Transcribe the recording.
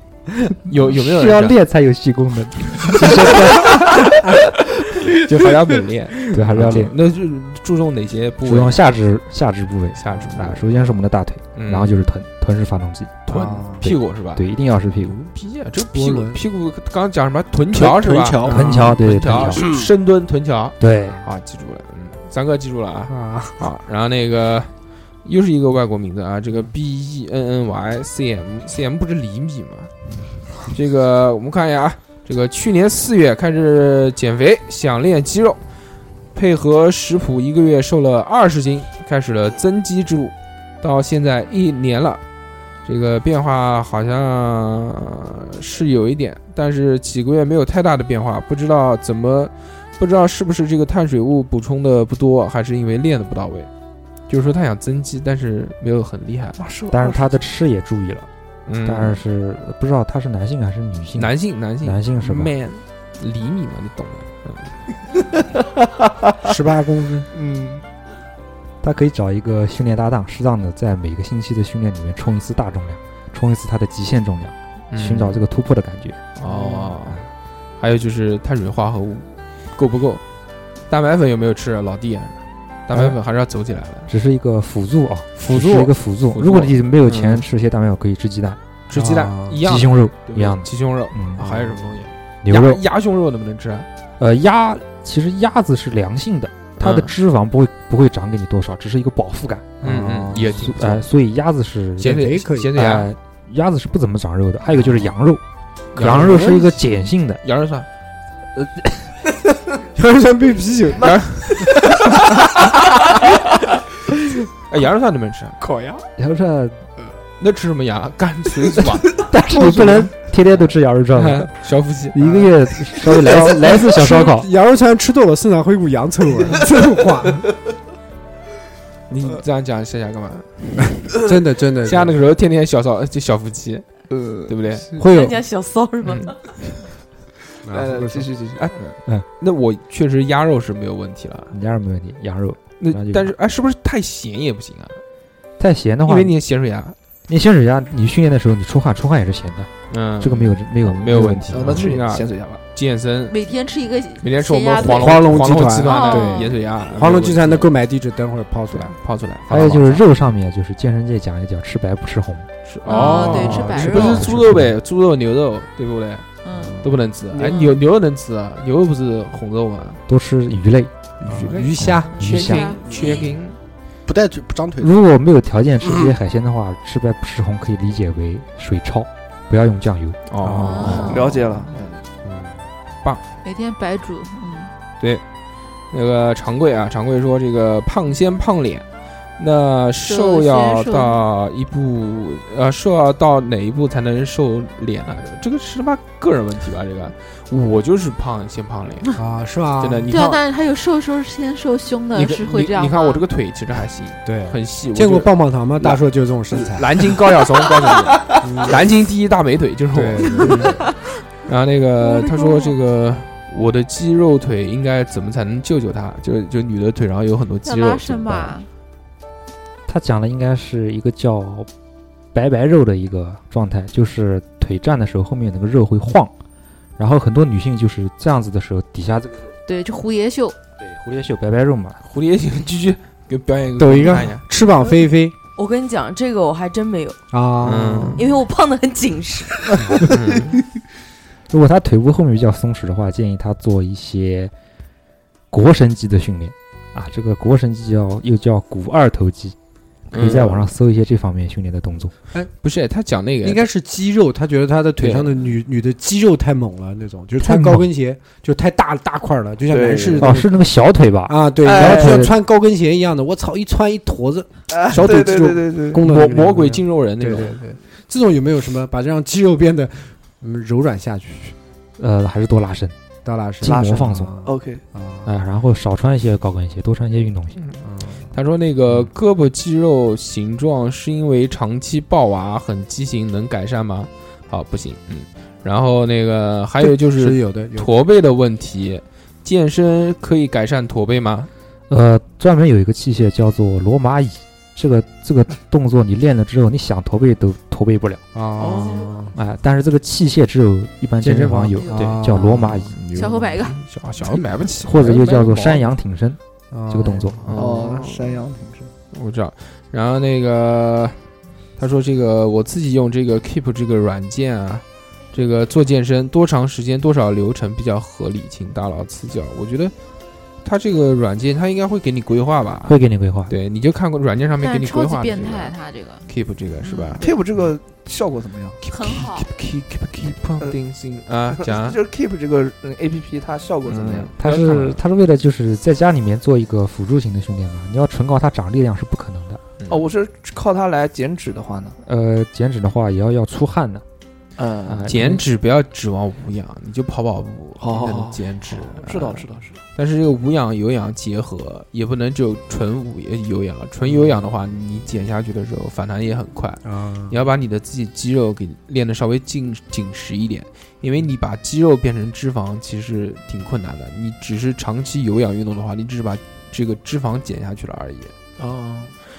有有没有是要人这样？练才有细功能，就还要美练，嗯对，还是要练。那就注重哪些啊部主要位？下肢下肢部位下肢部位啊，首先是我们的大腿，嗯然后就是臀，臀是发动机，臀啊哦屁股是吧？对，一定要是屁股。屁啊，这个屁涡股轮屁股刚刚讲什么臀桥是吧？臀桥啊臀桥，对，臀臀桥桥，深蹲臀桥对，啊，记住了，嗯，三哥记住了啊啊，好，然后那个又是一个外国名字啊，这个 B E N N Y C M C M 不是厘米吗？这个我们看一下啊，这个去年四月开始减肥，想练肌肉，配合食谱一个月瘦了二十斤，开始了增肌之路，到现在一年了。这个变化好像呃是有一点，但是几个月没有太大的变化，不知道怎么，不知道是不是这个碳水物补充的不多，还是因为练的不到位。就是说他想增肌，但是没有很厉害。但是他的吃也注意了，嗯，但是不知道他是男性还是女性，男性男性男性是吧？ man 厘米嘛，你懂的。嗯十八公分，嗯，他可以找一个训练搭档，适当的在每个星期的训练里面冲一次大重量，冲一次他的极限重量，寻找这个突破的感觉。嗯哦，还有就是碳水化合物够不够？蛋白粉有没有吃？啊老弟，蛋白粉还是要走起来的。只是一个辅助啊，辅助只是一个辅助辅。助如果你没有钱嗯吃一些蛋白粉，可以吃鸡蛋、吃鸡蛋啊一样鸡，胸肉对不一对样的，鸡胸肉，嗯啊，还有什么东西？牛肉。鸭鸭胸肉能不能吃啊？呃，鸭其实鸭子是良性的，它的嗯脂肪不会不会长给你多少，只是一个饱腹感。嗯哦嗯，也挺不错呃，所以鸭子是咸减水肥可以咸水鸭，呃鸭子是不怎么长肉的。还有一个就是羊肉，羊羊肉是一个碱性的，羊肉串，呃 要是像配啤酒，哎，羊肉串能不能吃啊？烤鸭羊肉串，那吃什么鸭？干水煮 啊！但是你不能天天都吃羊肉串 吧。哎小夫妻，你一个月稍微 来一次来一次小烧烤，羊肉串吃多了身上会有股羊臭味儿，臭化。你这样讲夏夏干嘛？真的真的，夏夏那个时候天天小骚，就小夫妻，呃，对不对？会有人家小骚是吗？嗯 来嗯呃来，继续继续。哎，那我确实鸭肉是没有问题了。你家人没问题。羊肉那那就但是哎，是不是太咸也不行啊？太咸的因话，为你咸水鸭，你先水鸭，你训练的时候你出汗，出汗也是咸的，嗯，这个没有没有没有问问题题。啊我们去那咸水鸭吧。健身每天吃一个，每天吃我们咸鸭黄腿龙黄龙黄龙集集团团哦的盐水鸭，黄没龙有集团的问题购买地址等会儿抛出来。泡出来，还有就是肉上面，就是健身界讲一讲，吃白不吃红。是哦对吃白不肉是猪肉呗，猪肉、牛肉，对不对？嗯，都不能吃。哎，嗯牛牛肉能吃啊，牛肉不是红肉吗？多吃鱼类、鱼虾，鱼虾。缺斤，不带腿不长腿，如果没有条件吃这些海鲜的话，吃白不吃红可以理解为水焯，不要用酱油。哦嗯哦了解了，每天白煮，嗯，那个常贵啊，常贵说这个胖先胖脸，那瘦就先要瘦到一步，呃，瘦要到哪一步才能瘦脸呢、这个是他妈个人问题吧？这个我就是胖先胖脸，啊，是吧？真的。你对啊看，，但是还有瘦瘦先瘦胸你的是会这你样你看我吗这个腿其实还行，对，很细。见过棒棒棒糖吗？大硕就是这种身材，南京高晓 松，高晓松，南京第一大美腿就是对我。然后那个他说这个。我的肌肉腿应该怎么才能救救他？就就女的腿上有很多要肌肉，拉怎伸么办吧？他讲的应该是一个叫白白肉的一个状态，就是腿站的时候后面那个肉会晃，然后很多女性就是这样子的时候，底下这个对，就蝴蝶袖，对蝴蝶袖白白肉嘛，蝴蝶行，继续给表演抖一个个看一下。翅膀飞一飞我跟你讲，这个我还真没有，啊嗯，因为我胖的很紧实。如果他腿部后面比较松弛的话，建议他做一些腘绳肌的训练啊。这个腘绳肌叫又叫股二头肌，可以在嗯网上搜一些这方面训练的动作。嗯不是他讲那个应该是肌肉，他觉得他的腿上的女女的肌肉太猛了，那种就是穿太猛高跟鞋就太大大块了，就像对男士哦，那种是那个小腿吧？啊，对，哎然后对像穿高跟鞋一样的，我操，一穿一坨子哎小腿对肌对肉对对对，功能魔就这样魔鬼筋肉人那对种对，对，这种有没有什么把这样肌肉变得嗯柔软下去？呃，还是多拉伸啊、大拉伸，筋膜放松啊 OK，哎啊，哎然后少穿一些高跟鞋，多穿一些运动鞋。他说那个胳膊肌肉形状是因为长期抱娃很畸形，能改善吗？好，不行，嗯。然后那个还有就是是有的，有的驼背的问题，健身可以改善驼背吗？呃，专门有一个器械叫做罗马椅，这个这个动作你练了之后，你想驼背都驼背不了啊，啊、但是这个器械只有一般健身房有，有对，叫罗马椅，小何摆一个，小小孩买不起，或者又叫买不做起山羊挺身。哦啊这个动作哦，山羊挺身，我知道。然后那个他说这个我自己用这个 Keep 这个软件啊，这个做健身多长时间多少流程比较合理，请大佬赐教。我觉得他这个软件他应该会给你规划吧，嗯会给你规划。对，你就看过软件上面给但你是超规级划的变态，他这个这个 Keep 这个是吧 Keep 这个效果怎么样？呃很好。 ？Keep Keep Keep on dancing 哦啊，讲啊 就是 Keep 这个嗯 A P P 它效果怎么样嗯？它不要看是了它是为了就是在家里面做一个辅助型的训练嘛，你要纯靠它长力量是不可能的。哦，我是靠它来减脂的话呢，呃，减脂的话也要要出汗的啊，嗯，，减脂不要指望无氧，你就跑跑步，好好才能好减脂。哦是啊的，是的，是的，但是这个无氧有氧结合，也不能只有纯无呃有氧。纯有氧的话，你减下去的时候反弹也很快。啊你要把你的自己肌肉给练得稍微紧紧实一点，因为你把肌肉变成脂肪其实挺困难的。你只是长期有氧运动的话，你只是把这个脂肪减下去了而已。哦，